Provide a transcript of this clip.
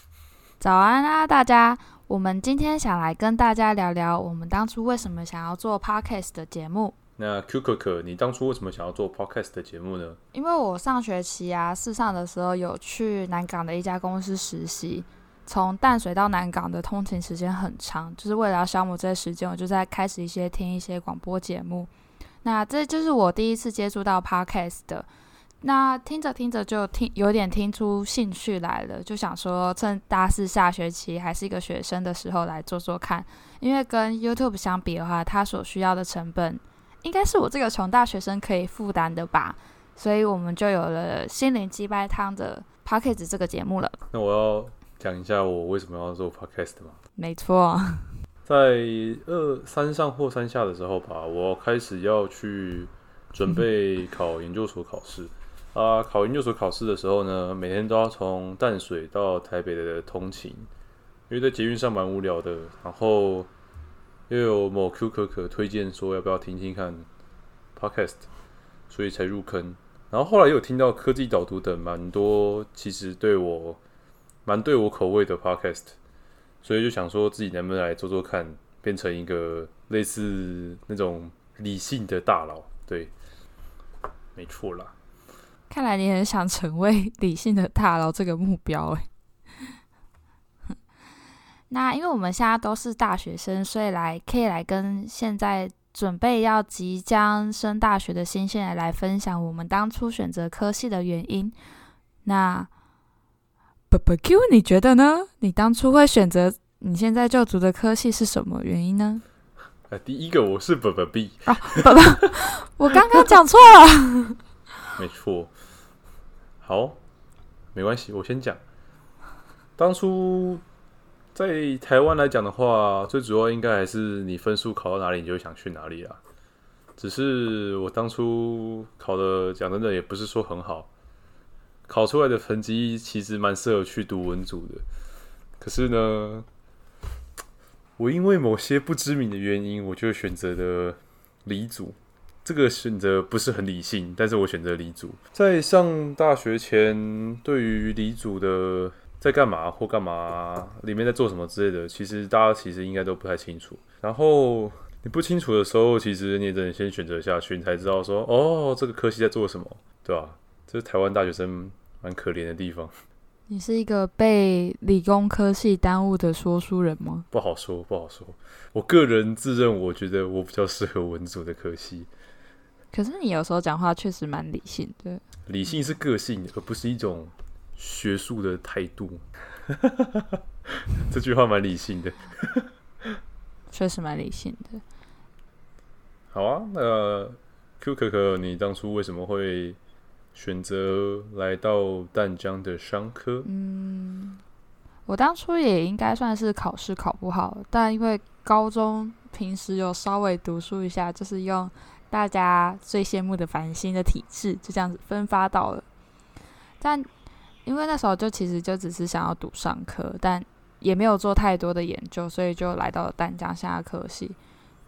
早安啊，大家！我们今天想来跟大家聊聊我们当初为什么想要做 Podcast 的节目。那 Q 可可，你当初为什么想要做 Podcast 的节目呢？因为我上学期啊，四上的时候有去南港的一家公司实习，从淡水到南港的通勤时间很长，就是为了要消磨这些时间，我就在开始一些听一些广播节目。那这就是我第一次接触到 Podcast 的。那听着听着就听有点听出兴趣来了，就想说趁大四下学期还是一个学生的时候来做做看，因为跟 YouTube 相比的话，它所需要的成本。应该是我这个穷大学生可以负担的吧，所以我们就有了心灵鸡掰汤的 Podcast 这个节目了。那我要讲一下我为什么要做 Podcast 吗？没错，在二三上或三下的时候吧，我开始要去准备 考研究所考试啊。考研究所考试的时候呢，每天都要从淡水到台北的通勤，因为在捷运上蛮无聊的，然后。又有某 Q 可可推荐说要不要听听看 Podcast，所以才入坑。然后后来又有听到科技导读等蛮多，其实对我蛮对我口味的 Podcast，所以就想说自己能不能来做做看，变成一个类似那种理性的大佬。对，没错啦。看来你很想成为理性的大佬这个目标哎。那因为我们现在都是大学生，所以来可以来跟现在准备要即将升大学的新鲜人来分享我们当初选择科系的原因。那 b b q 你觉得呢？你当初会选择你现在就读的科系是什么原因呢？啊，第一个我是 b b b 啊，我刚刚讲错了。没错，好，没关系，我先讲，当初。在台湾来讲的话，最主要应该还是你分数考到哪里，你就想去哪里啊。只是我当初考的，讲真的也不是说很好，考出来的成绩其实蛮适合去读文组的。可是呢，我因为某些不知名的原因，我就选择了理组。这个选择不是很理性，但是我选择理组。在上大学前，对于理组的。在干嘛或干嘛？里面在做什么之类的，其实大家其实应该都不太清楚。然后你不清楚的时候，其实你也得先选择下去，你才知道说，哦，这个科系在做什么，对吧？这是台湾大学生蛮可怜的地方。你是一个被理工科系耽误的说书人吗？不好说，不好说。我个人自认，我觉得我比较适合文组的科系。可是你有时候讲话确实蛮理性的。理性是个性，而不是一种。学术的态度，这句话蛮理性的，确实蛮理性的。好啊，那 Q 可可，你当初为什么会选择来到淡江的商科？嗯，我当初也应该算是考试考不好，但因为高中平时有稍微读书一下，就是用大家最羡慕的繁星的体质，就这样子分发到了，但。因为那时候就其实就只是想要读商科，但也没有做太多的研究，所以就来到了淡江下科系，